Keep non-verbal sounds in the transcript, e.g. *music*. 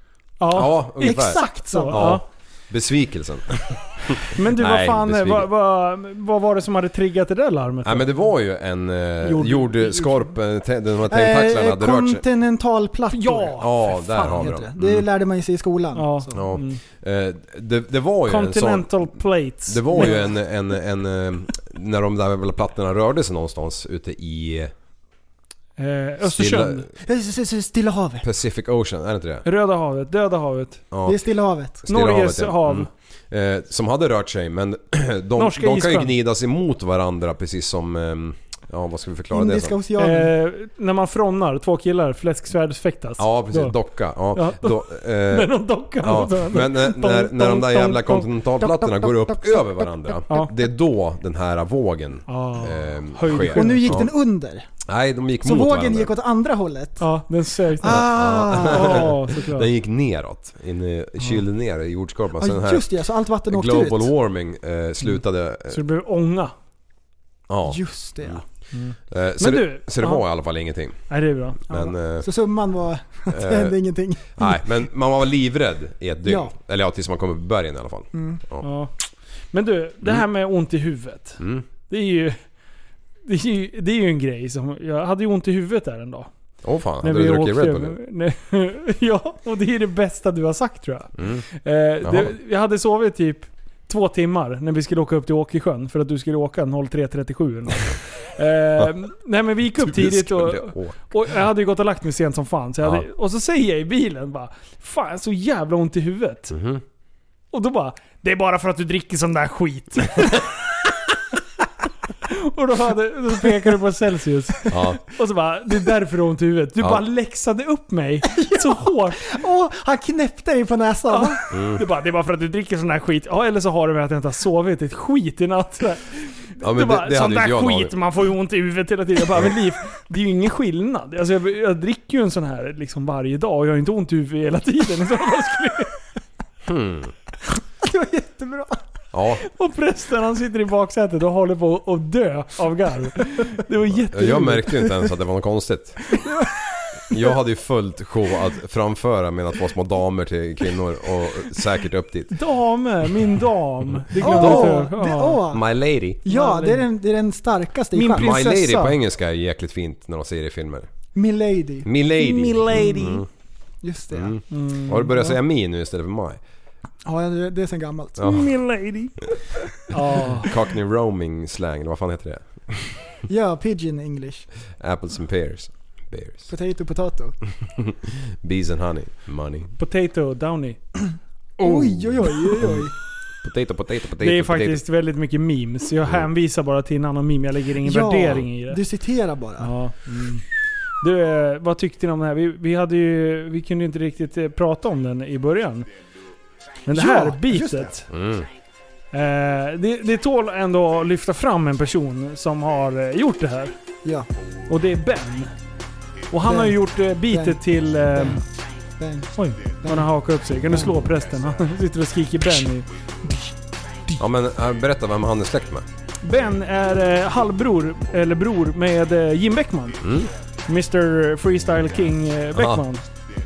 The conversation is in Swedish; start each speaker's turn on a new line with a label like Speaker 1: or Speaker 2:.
Speaker 1: Ja.
Speaker 2: Ja, ungefär.
Speaker 3: Exakt
Speaker 1: Så,
Speaker 3: så.
Speaker 2: Ja. Besvikelsen.
Speaker 1: Men du, vad
Speaker 2: Nej,
Speaker 1: fan,
Speaker 2: besviken.
Speaker 1: vad, vad, vad var det som hade triggat det där larmet?
Speaker 2: Nej men det var ju en
Speaker 1: Jord-
Speaker 2: eh, jordskorp, eh, te- de här tentaklarna hade
Speaker 3: Eh,
Speaker 2: rört sig.
Speaker 3: kontinentalplattor.
Speaker 1: Ja,
Speaker 2: Ja, Mm.
Speaker 1: för
Speaker 2: där
Speaker 1: fan
Speaker 2: har vi
Speaker 3: heter det.
Speaker 2: dem.
Speaker 3: det lärde man ju sig i skolan.
Speaker 1: Ja.
Speaker 3: Så.
Speaker 2: Ja.
Speaker 1: Mm.
Speaker 2: Eh, Det, det var ju en sån...
Speaker 1: Continental plates. Mm.
Speaker 2: Det var ju en, en, en, eh, När de där jävla plattorna rörde sig någonstans ute i...
Speaker 1: Eh, Östersund.
Speaker 2: Stilla,
Speaker 3: S- s- s- Stilla havet.
Speaker 2: Pacific Ocean, är det inte det?
Speaker 1: Röda havet, Döda havet.
Speaker 2: Ja.
Speaker 3: Det är Stilla havet.
Speaker 2: Stilla
Speaker 1: Norges
Speaker 2: havet, ja.
Speaker 1: hav.
Speaker 2: Eh, som hade rört sig men *clears throat* de,
Speaker 1: Norska
Speaker 2: de kan ju
Speaker 1: issjön.
Speaker 2: gnidas emot varandra precis som... ehm, Ja, vad ska vi förklara det
Speaker 3: Indiska
Speaker 2: som?
Speaker 3: oceanen.
Speaker 1: Eh, när man fronnar, två killar, fläsksvärdsfäktas.
Speaker 2: Ja, precis.
Speaker 1: Då.
Speaker 2: Docka. Ja,
Speaker 1: Ja.
Speaker 2: Då, eh,
Speaker 1: När de dockar
Speaker 2: ja.
Speaker 1: mot varandra.
Speaker 2: Men eh, när, när de där jävla kontinentalplattorna går upp över varandra.
Speaker 1: Ja.
Speaker 2: Det är då den här vågen
Speaker 1: Ja.
Speaker 2: ehm,
Speaker 1: Höjd-
Speaker 2: sker.
Speaker 3: Och nu gick
Speaker 2: Ja.
Speaker 3: den under.
Speaker 2: Nej, de gick
Speaker 3: Så
Speaker 2: mot
Speaker 3: vågen
Speaker 2: varandra.
Speaker 3: gick åt andra hållet.
Speaker 1: Ja, den sög ah.
Speaker 3: Ah,
Speaker 1: såklart.
Speaker 2: Den gick neråt, in, i- kylde ner i jordskorpan. Så den
Speaker 3: ja,
Speaker 2: här
Speaker 3: just det, så allt vatten åkte
Speaker 2: global
Speaker 3: ut.
Speaker 2: warming eh, slutade... Eh,
Speaker 1: Så det blev ånga.
Speaker 2: ja.
Speaker 3: Just det. ja.
Speaker 2: Eh, så,
Speaker 1: Men
Speaker 2: det,
Speaker 1: du-
Speaker 2: så det
Speaker 1: ja.
Speaker 2: var i alla fall ingenting.
Speaker 1: Nej, det är bra.
Speaker 2: Men, eh,
Speaker 3: Så summan var att det
Speaker 2: Eh,
Speaker 3: hände ingenting.
Speaker 2: nej, men man var beredd i ett dygn.
Speaker 3: Ja.
Speaker 2: Eller ja, tills man kommer på bergen i alla fall.
Speaker 1: Mm. Ja. Men du, det här med ont i huvudet.
Speaker 2: Mm.
Speaker 1: Det är ju... Det är, ju, det är ju en grej som... Jag hade ju ont i huvudet där en dag.
Speaker 2: Åh fan, hade du druckit Red Bull? nu?
Speaker 1: Nej, *laughs* ja, och det är det bästa du har sagt tror jag.
Speaker 2: Mm.
Speaker 1: Eh,
Speaker 2: Jaha.
Speaker 1: det, jag hade sovit typ två timmar när vi skulle åka upp till Åkersjön för att du skulle åka 03.37
Speaker 2: *laughs*
Speaker 1: eller något. eh, Nej men vi gick upp tidigt och,
Speaker 2: Skulle åka.
Speaker 1: och jag hade ju gått och lagt mig sent som fan. Så jag hade,
Speaker 2: Ja.
Speaker 1: Och så säger jag i bilen bara Fan jag har så jävla ont i huvudet.
Speaker 2: Mhm.
Speaker 1: Och då bara Det är bara för att du dricker sån där
Speaker 3: *laughs*
Speaker 1: skit. och då, hade, då pekade du på Celsius.
Speaker 2: Ja.
Speaker 1: Och så bara, det är därför du har ont i huvudet. Du
Speaker 2: Ja.
Speaker 1: bara läxade upp
Speaker 3: *laughs*
Speaker 1: mig så hårt.
Speaker 3: Åh, han knäppte dig på näsan. Mm.
Speaker 1: Ja. Du bara, det är bara för att du dricker sån här skit. Ja, eller så har du med att jag inte har sovit ett skit i natt.
Speaker 2: Ja,
Speaker 1: du
Speaker 2: men
Speaker 1: bara,
Speaker 2: det, det
Speaker 1: sån
Speaker 2: hade ju inte
Speaker 1: där
Speaker 2: jag en
Speaker 1: skit,
Speaker 2: aning
Speaker 1: man får ju ont i huvudet hela tiden. Jag bara, men Liv, det är ju ingen skillnad. Alltså jag, jag dricker ju en sån här liksom varje dag och jag har ju inte ont i huvudet hela tiden. Så jag bara skulle- *laughs*
Speaker 2: hmm.
Speaker 3: Det var jättebra.
Speaker 2: Ja,
Speaker 1: Och prästen han sitter i baksätet och håller på att dö av garv. Det var jätteroligt.
Speaker 2: jag märkte ju inte ens att det var något konstigt.
Speaker 1: *laughs*
Speaker 2: Jag hade ju fullt sjå att framföra mina två små damer till kvinnor och säkert upp dit.
Speaker 1: Dame, min dam. Det glömde
Speaker 3: Åh,
Speaker 1: jag.
Speaker 3: det,
Speaker 1: ta upp. Ja.
Speaker 3: åh.
Speaker 2: My lady.
Speaker 3: Ja, det är den, det är den starkaste i
Speaker 1: Min
Speaker 3: genren.
Speaker 2: My lady
Speaker 1: Prinsessa.
Speaker 2: på engelska är jäkligt fint när de säger det i filmer.
Speaker 3: My lady.
Speaker 2: Me lady.
Speaker 3: lady. Just det.
Speaker 2: Mm. Har du börjat säga me nu istället för my?
Speaker 3: Ja, det det är sen gammalt.
Speaker 2: Ja.
Speaker 1: Min lady. Ja.
Speaker 2: Cockney roaming slang, eller vad fan heter det?
Speaker 3: Ja, pigeon english.
Speaker 2: Apples and pears. Bears.
Speaker 3: Potato, potato.
Speaker 2: Bees and honey. Money.
Speaker 1: Potato Downy.
Speaker 2: Oh.
Speaker 3: Oj, oj, oj, oj,
Speaker 2: Mm.
Speaker 3: oj.
Speaker 2: Potato, potato,
Speaker 1: Det är
Speaker 2: potato. potato. Mm.
Speaker 1: faktiskt väldigt mycket memes. Jag hänvisar bara till en annan meme. Jag lägger ingen värdering i det.
Speaker 3: du citerar bara.
Speaker 1: Ja. Mm. Du, eh, vad tyckte ni om det här? Vi, vi, hade ju, vi kunde ju inte riktigt eh, prata om den i början. Men det
Speaker 3: Ja,
Speaker 1: här
Speaker 3: just
Speaker 1: bitet.
Speaker 2: Mm.
Speaker 1: eh, Det, det tål ändå att lyfta fram en person som har eh, gjort det här.
Speaker 3: Ja.
Speaker 1: Och det är Ben. Och han
Speaker 3: Ben.
Speaker 1: har ju gjort eh, bitet
Speaker 3: Ben.
Speaker 1: till... eh,
Speaker 3: Ben.
Speaker 1: Oj, vad han hakar upp sig. Kan du slå prästen? Han sitter och skriker Ben i...
Speaker 2: Ja men eh, berätta vem han är släkt med.
Speaker 1: Ben är eh, halvbror, eller bror, med eh, Jim Beckman.
Speaker 2: Mm.
Speaker 1: Mr Freestyle King eh, Beckman.